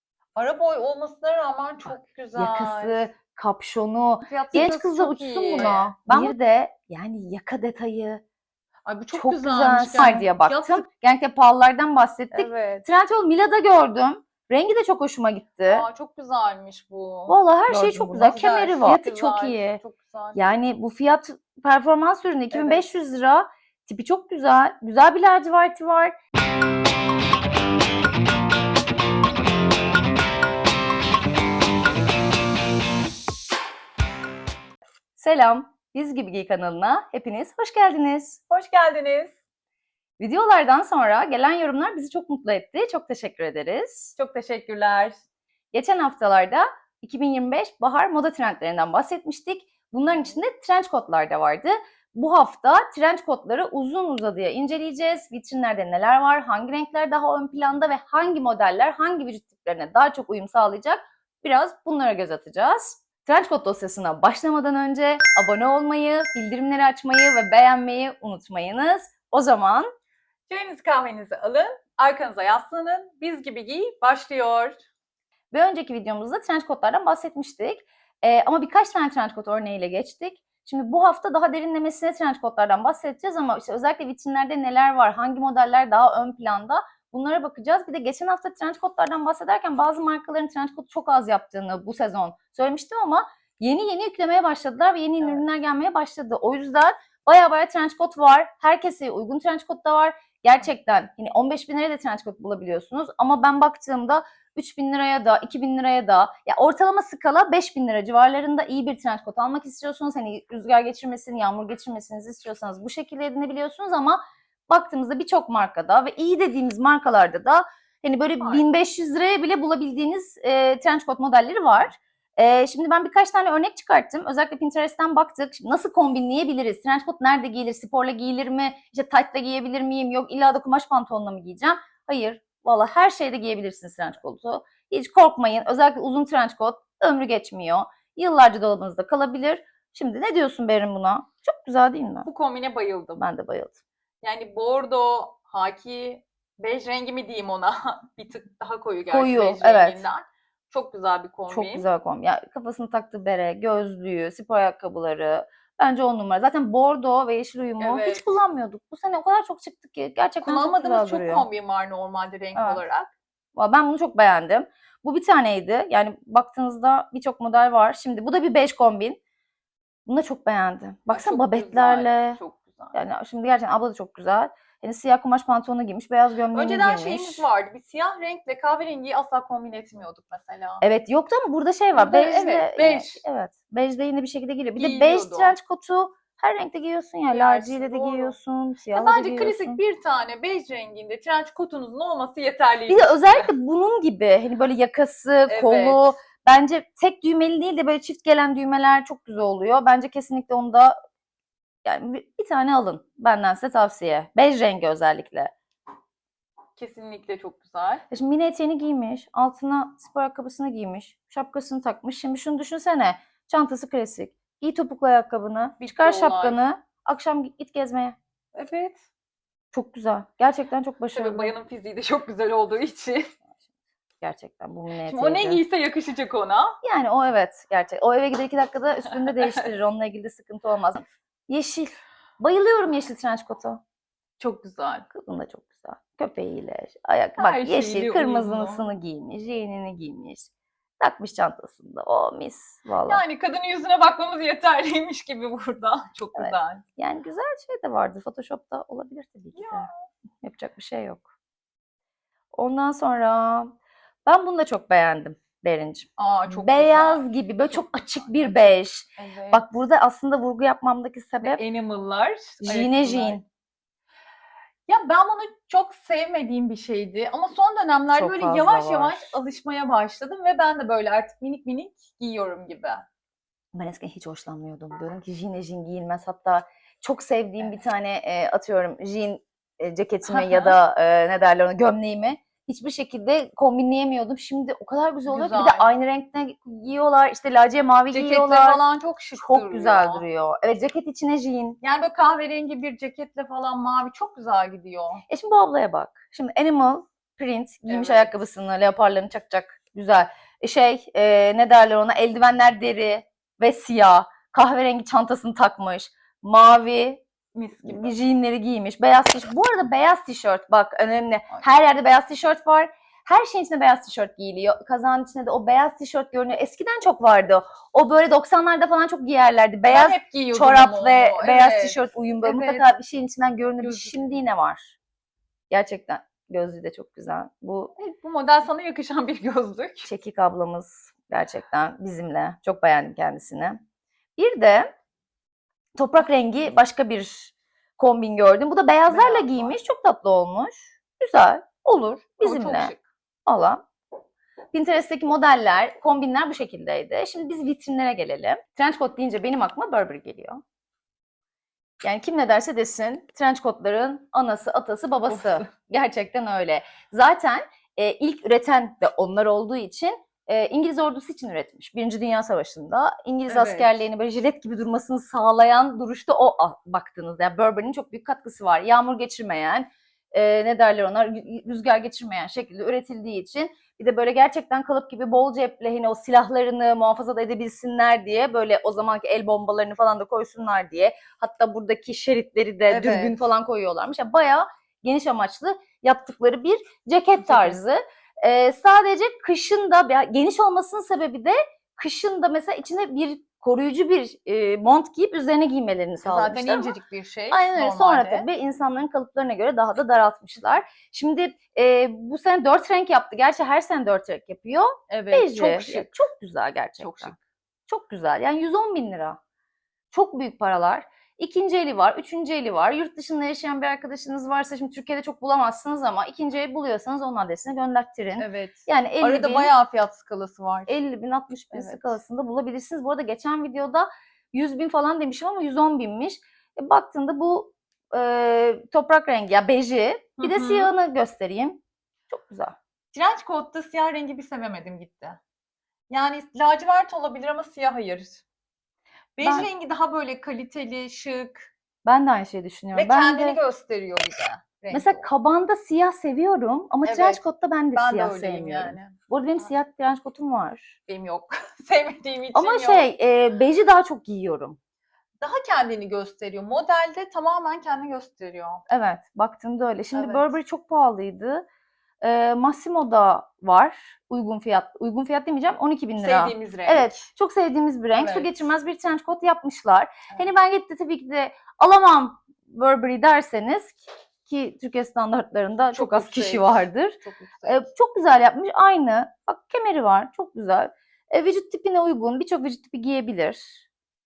Ara boy olmasına rağmen çok güzel. Yakası, kapşonu. Fiyatı Genç kız da çok uçsun iyi. buna. Ben bir de yani yaka detayı Ay bu çok, çok, güzelmiş. güzel var diye baktım. Yastık- Genellikle pahalılardan bahsettik. Evet. Trendyol Mila'da gördüm. Rengi de çok hoşuma gitti. Aa, çok güzelmiş bu. Vallahi her şey çok bunu. güzel. Kemeri var. Fiyatı çok güzel, iyi. Çok güzel. Yani bu fiyat performans ürünü 2500 lira. Tipi çok güzel. Güzel bir laciverti var. Selam. Biz Gibi Giy kanalına hepiniz hoş geldiniz. Hoş geldiniz. Videolardan sonra gelen yorumlar bizi çok mutlu etti. Çok teşekkür ederiz. Çok teşekkürler. Geçen haftalarda 2025 bahar moda trendlerinden bahsetmiştik. Bunların içinde trench coatlar da vardı. Bu hafta trench coatları uzun uzadıya inceleyeceğiz. Vitrinlerde neler var, hangi renkler daha ön planda ve hangi modeller hangi vücut tiplerine daha çok uyum sağlayacak biraz bunlara göz atacağız. Trench coat dosyasına başlamadan önce abone olmayı, bildirimleri açmayı ve beğenmeyi unutmayınız. O zaman Çayınızı kahvenizi alın. Arkanıza yaslanın. Biz gibi giy başlıyor. Bir önceki videomuzda trench coatlardan bahsetmiştik. Ee, ama birkaç tane trench coat örneğiyle geçtik. Şimdi bu hafta daha derinlemesine trench coatlardan bahsedeceğiz ama işte özellikle vitrinlerde neler var, hangi modeller daha ön planda bunlara bakacağız. Bir de geçen hafta trench coatlardan bahsederken bazı markaların trench coat çok az yaptığını bu sezon söylemiştim ama yeni yeni yüklemeye başladılar ve yeni Evet. ürünler gelmeye başladı. O yüzden baya baya trench coat var. Herkese uygun trench coat da var. Gerçekten hani 15 bin liraya da trench coat bulabiliyorsunuz ama ben baktığımda 3000 liraya da 2000 liraya da ya ortalama skala 5000 lira civarlarında iyi bir trench coat almak istiyorsunuz. Hani rüzgar geçirmesini, yağmur geçirmesinizi istiyorsanız bu şekilde edinebiliyorsunuz ama baktığımızda birçok markada ve iyi dediğimiz markalarda da hani böyle Var. 1500 liraya bile bulabildiğiniz e, trench coat modelleri var. E, şimdi ben birkaç tane örnek çıkarttım. Özellikle Pinterest'ten baktık. Şimdi nasıl kombinleyebiliriz? Trench coat nerede giyilir? Sporla giyilir mi? İşte tight'la giyebilir miyim? Yok illa da kumaş pantolonla mı giyeceğim? Hayır. Valla her şeyde giyebilirsiniz trench coat'u. Hiç korkmayın. Özellikle uzun trench coat ömrü geçmiyor. Yıllarca dolabınızda kalabilir. Şimdi ne diyorsun Berin buna? Çok güzel değil mi? Bu kombine bayıldım. Ben de bayıldım. Yani bordo, haki, bej rengi mi diyeyim ona? bir tık daha koyu gerçi Koyu, bej evet. renginden. Çok güzel bir kombin. Çok güzel kombin. Ya kafasını taktığı bere, gözlüğü, spor ayakkabıları. Bence on numara. Zaten bordo ve yeşil uyumu hiç Evet. kullanmıyorduk. Bu sene o kadar çok çıktı ki gerçekten çok güzel Kullanmadığımız çok duruyor. kombin var normalde renk Evet. olarak. Valla Ben bunu çok beğendim. Bu bir taneydi. Yani baktığınızda birçok model var. Şimdi bu da bir beş kombin. Bunu da çok beğendim. Baksana Çok babetlerle. Güzel, çok güzel. Yani şimdi gerçekten abla da çok güzel. Yani siyah kumaş pantolonu giymiş, beyaz gömleğini Önceden giymiş. şeyimiz vardı. Bir siyah renkle kahverengiyi asla kombin etmiyorduk mesela. Evet yoktu ama burada şey var. Burada Bejle, evet, bej. Evet. Bej de yine bir şekilde giriyor. Bir de bej trench coat'u her renkte giyiyorsun ya. Laciyle de doğru. giyiyorsun, Ya siyahla da bence giyiyorsun. klasik bir tane bej renginde trench coat'unuzun olması yeterli. Bir de özellikle bunun gibi hani böyle yakası, kolu bence tek düğmeli değil de böyle çift gelen düğmeler çok güzel oluyor. Bence kesinlikle onu da yani bir, bir tane alın. Benden size tavsiye. Bej rengi özellikle. Kesinlikle çok güzel. Ya Şimdi mini eteğini giymiş, altına spor ayakkabısını giymiş, şapkasını takmış. Şimdi şunu düşünsene. Çantası klasik. Giy topuklu ayakkabını, Bitti çıkar olay. şapkanı, akşam git gezmeye. Evet. Çok güzel. Gerçekten çok Tabii başarılı. bayanın fiziği de çok güzel olduğu için. Gerçekten bu mini Şimdi o ne eteği de. giyse yakışacak ona. Yani o evet gerçek. O eve gider iki dakikada üstünde değiştirir. Onunla ilgili de sıkıntı olmaz. Yeşil. Bayılıyorum yeşil trench coat'a. Çok güzel. Kızım da çok güzel. Köpeğiyle. Ayak, Her bak yeşil uyumlu. kırmızısını giymiş. Jeanini giymiş. Takmış çantasında. O mis. Vallahi. Yani, Yani kadının yüzüne bakmamız yeterliymiş gibi burada. Çok Evet. güzel. güzel şey de vardı. Photoshop'ta olabilir tabii ki. Ya. Yapacak bir şey yok. Ondan sonra ben bunu da çok beğendim Berincim. Aa çok Beyaz güzel. gibi böyle Çok açık bir bej. Evet. Bak burada aslında vurgu yapmamdaki sebep Animal'lar. ayakkabılar. jean. Ya ben bunu çok sevmediğim bir şeydi ama son dönemlerde Çok böyle fazla yavaş var. yavaş alışmaya başladım ve ben de böyle artık minik minik giyiyorum gibi. Ben eskiden hiç hoşlanmıyordum. Diyorum ki jean jean giyilmez. Hatta çok sevdiğim bir tane e, atıyorum jean e, ceketimi ya da e, ne derler ona gömleğimi hiçbir şekilde kombinleyemiyordum. Şimdi o kadar güzel oluyor. ki. Bir de Güzel. aynı renkte giyiyorlar. İşte laciye mavi Ceketleri giyiyorlar. falan çok şık Çok duruyor. güzel duruyor. Evet ceket içine jean. Yani böyle kahverengi bir ceketle falan mavi çok güzel gidiyor. E şimdi bu ablaya bak. Şimdi animal print giymiş Evet. ayakkabısını, leoparlarını çakacak. Güzel. E şey e, ne derler ona eldivenler deri ve siyah. Kahverengi çantasını takmış. Mavi Mis gibi. jeanleri giymiş. Beyaz tişört. Bu arada beyaz tişört bak önemli. Her yerde beyaz tişört var. Her şeyin içinde beyaz tişört giyiliyor. Kazağın içinde de o beyaz tişört görünüyor. Eskiden çok vardı. O böyle 90'larda falan çok giyerlerdi. Beyaz ben hep giyiyordum çorap onu. ve beyaz Evet. tişört uyum böyle Evet. mutlaka bir şeyin içinden görünür. Gözlük. Şimdi yine var. Gerçekten gözlüğü de çok güzel. Bu Evet, bu model sana yakışan bir gözlük. Çekik ablamız gerçekten bizimle. Çok beğendim kendisini. Bir de toprak rengi başka bir kombin gördüm. Bu da beyazlarla Beyaz giymiş. Çok tatlı olmuş. Güzel. Olur. Bizimle. Valla. Pinterest'teki modeller, kombinler bu şekildeydi. Şimdi biz vitrinlere gelelim. Trench coat deyince benim aklıma Burberry geliyor. Yani kim ne derse desin trench coatların anası, atası, babası. Babası. Gerçekten öyle. Zaten e, ilk üreten de onlar olduğu için e, İngiliz ordusu için üretmiş. Birinci Dünya Savaşı'nda İngiliz Evet. askerlerinin böyle jilet gibi durmasını sağlayan duruşta o baktığınızda. Yani Burberry'nin çok büyük katkısı var. Yağmur geçirmeyen, e, ne derler ona rü- rüzgar geçirmeyen şekilde üretildiği için bir de böyle gerçekten kalıp gibi bol cepli hani o silahlarını muhafaza da edebilsinler diye böyle o zamanki el bombalarını falan da koysunlar diye hatta buradaki şeritleri de Evet. dürbün falan koyuyorlarmış. Yani bayağı geniş amaçlı yaptıkları bir ceket tarzı. Ee, sadece kışın da geniş olmasının sebebi de kışın da mesela içine bir koruyucu bir e, mont giyip üzerine giymelerini sağlamışlar. Zaten incecik bir şey. Aynen öyle. Sonra tabii insanların kalıplarına göre daha da daraltmışlar. Şimdi e, bu sene dört renk yaptı. Gerçi her sene dört renk yapıyor. Evet, Beige. çok şık. Çok güzel gerçekten. Çok şık. Çok güzel. Yani 110 bin lira. Çok büyük paralar. İkinci eli var, üçüncü eli var. Yurt dışında yaşayan bir arkadaşınız varsa şimdi Türkiye'de çok bulamazsınız ama ikinci el buluyorsanız onun adresine gönderttirin. Evet. Yani 50 Arada bin, bayağı fiyat skalası var. 50 bin, 60 bin Evet. skalasında bulabilirsiniz. Bu arada geçen videoda 100 bin falan demişim ama 110 binmiş. E, baktığında bu e, toprak rengi ya beji bir de Hı hı. siyahını göstereyim. Çok güzel. Trench coat'ta siyah rengi bir sevemedim gitti. Yani lacivert olabilir ama siyah hayır. Bej Ben- rengi daha böyle kaliteli, şık Ben de aynı şeyi düşünüyorum. ve ben kendini de gösteriyor bir de. renk mesela olarak. kabanda siyah seviyorum ama Evet. trench coat'ta ben de ben de siyah öyleyim sevmiyorum. yani. Bu arada benim Ha. siyah trench coat'um var. Benim yok. Sevmediğim için Ama yok. şey e, beji daha çok giyiyorum. Daha kendini gösteriyor. Modelde tamamen kendini gösteriyor. Evet baktığımda öyle. Şimdi Evet. Burberry çok pahalıydı. E, Massimo'da var uygun fiyat. Uygun fiyat demeyeceğim 12 bin lira. Sevdiğimiz renk. Evet, çok sevdiğimiz bir renk. Su Evet. geçirmez bir trench coat yapmışlar. Evet. Hani ben gitti tabii ki de alamam Burberry derseniz ki Türkiye standartlarında çok, Çok az kişi yüksek. vardır. Çok yüksek. Ee, çok güzel yapmış. Aynı. Bak kemeri var. Çok güzel. Ee, vücut tipine uygun. Birçok vücut tipi giyebilir.